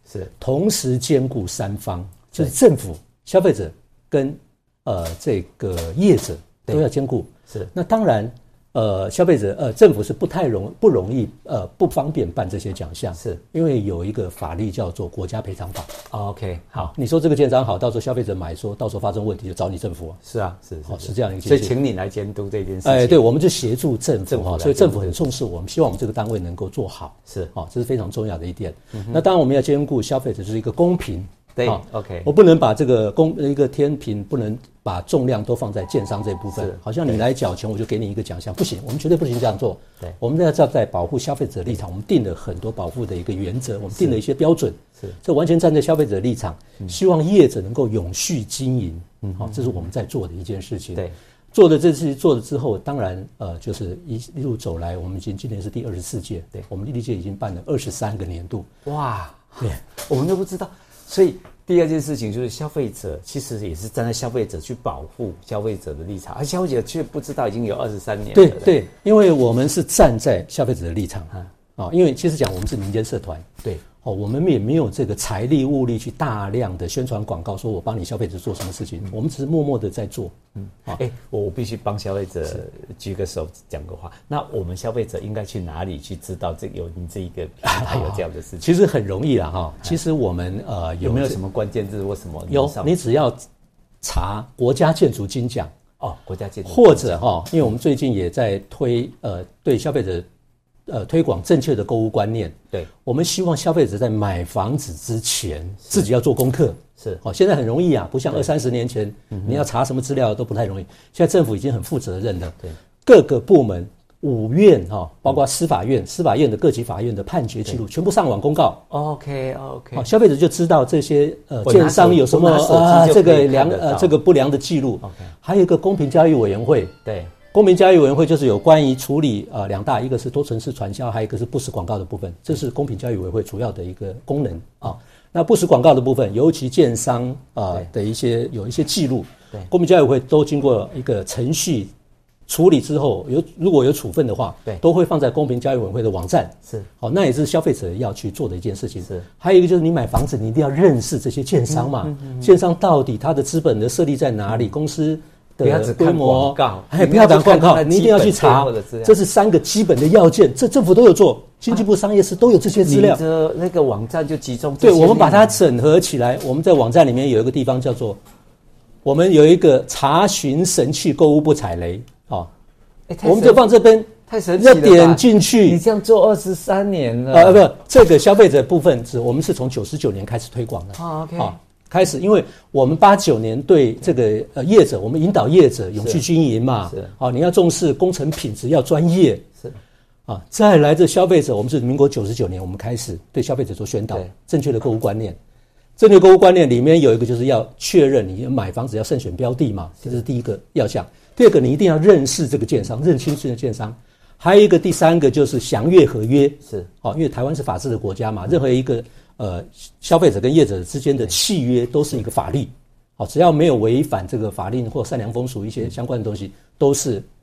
是同时兼顾三方，就是政府、消费者跟呃这个业者都要兼顾。是那当然，呃，消费者呃，政府是不太容不容易呃不方便办这些奖项，是因为有一个法律叫做国家赔偿法。 ，OK，好，你说这个建商好，到时候消费者买说，到时候发生问题就找你政府啊。是啊，是哦是这样一个所以界限请你来监督这件事情。哎，对，我们就协助政政府府哈，来所以政府很重视我们，希望我们这个单位能够做好，是嗯哦，这是非常重要的一点。那当然我们要兼顾消费者就是一个公平对好，OK 我不能把这个公一个天平不能把重量都放在建商这一部分是，好像你来缴钱我就给你一个奖项，不行，我们绝对不行这样做。对我们要站在保护消费者立场，我们定了很多保护的一个原则，我们定了一些标准，是嗯这完全站在消费者立场，希望业者能够永续经营，嗯，好，这是我们在做的一件事情。对。做了这次做了之后，当然呃，就是一一路走来，我们已经今年是第二十四届，对我们丽丽界已经办了二十三个年度，哇，我们都不知道。所以第二件事情就是消费者其实也是站在消费者去保护消费者的立场，而消费者却不知道已经有二十三年了。对对，因为我们是站在消费者的立场啊、哦，因为其实讲我们是民间社团，对哦，我们也没有这个财力物力去大量的宣传广告，说我帮你消费者做什么事嗯情，我们只是默默的在做，嗯，哎、我我必须帮消费者举个手讲个话。那我们消费者应该去哪里去知道这有你这一个平台有这样的事情？其实很容易啦哈、其实我们呃嗯有没有这什么关键字或什么？有上你只要查国家建筑金奖。哦，国家建筑或者哈、因为我们最近也在推呃对消费者呃推广正确的购物观念，对我们希望消费者在买房子之前自己要做功课。是哦，现在很容易啊，不像二三十年前，嗯你要查什么资料都不太容易。现在政府已经很负责任了，对各个部门、五院哈、包括司法院、司法院的各级法院的判决记录，全部上网公告。 OK OK，好，消费者就知道这些呃我拿建商有什么手我拿手机就可这以个看良得呃到这个不良的记录 OK。还有一个公平交易委员会，对公民交易委员会就是有关于处理呃两大，一个是多层次传销，还有一个是不实广告的部分，这是公平交易委员会主要的一个功能啊。那不实广告的部分，尤其建商啊、呃的一些有一些记录，对公民交易委员会都经过一个程序处理之后，有如果有处分的话，对都会放在公平交易委员会的网站。是好、那也是消费者要去做的一件事情。是，嗯还有一个就是你买房子，你一定要认识这些建商嘛，建商到底它的资本的设立在哪里，公司不要的只规看广模告哎，你不要要去打广看它告，的你一定要基去本查背后的资料，这是三个基本的要件，这政府都有做，经济部商业司都有这些资你料。的那个网站就集中这对，些我们把它内整合起来，我们在网站里面有一个地方叫做，我们有一个查询神器，购物不踩雷啊、哦，容，哎太我们神就放这边，太神奇要了吧，点进去，你这样做二十三年了，呃，不，这个消费者部分是我们是从九十九年开始推广的。啊，OK 开始，因为我们八九年对这个呃业者，我们引导业者永续经营嘛，是好、你要重视工程品质，要专业是啊。再来，这消费者，我们是民国九十九年，我们开始对消费者做宣导对，正确的购物观念。正确购物观念里面有一个就是要确认你买房子要慎选标的嘛，这是第一个要项。第二个，你一定要认识这个建商，认清这个建商。还有一个，第三个就是详阅合约，是哦，因为台湾是法治的国家嘛，任何一个呃消费者跟业者之间的契约都是一个法律，哦，只要没有违反这个法令或善良风俗一嗯些相关的东西，都是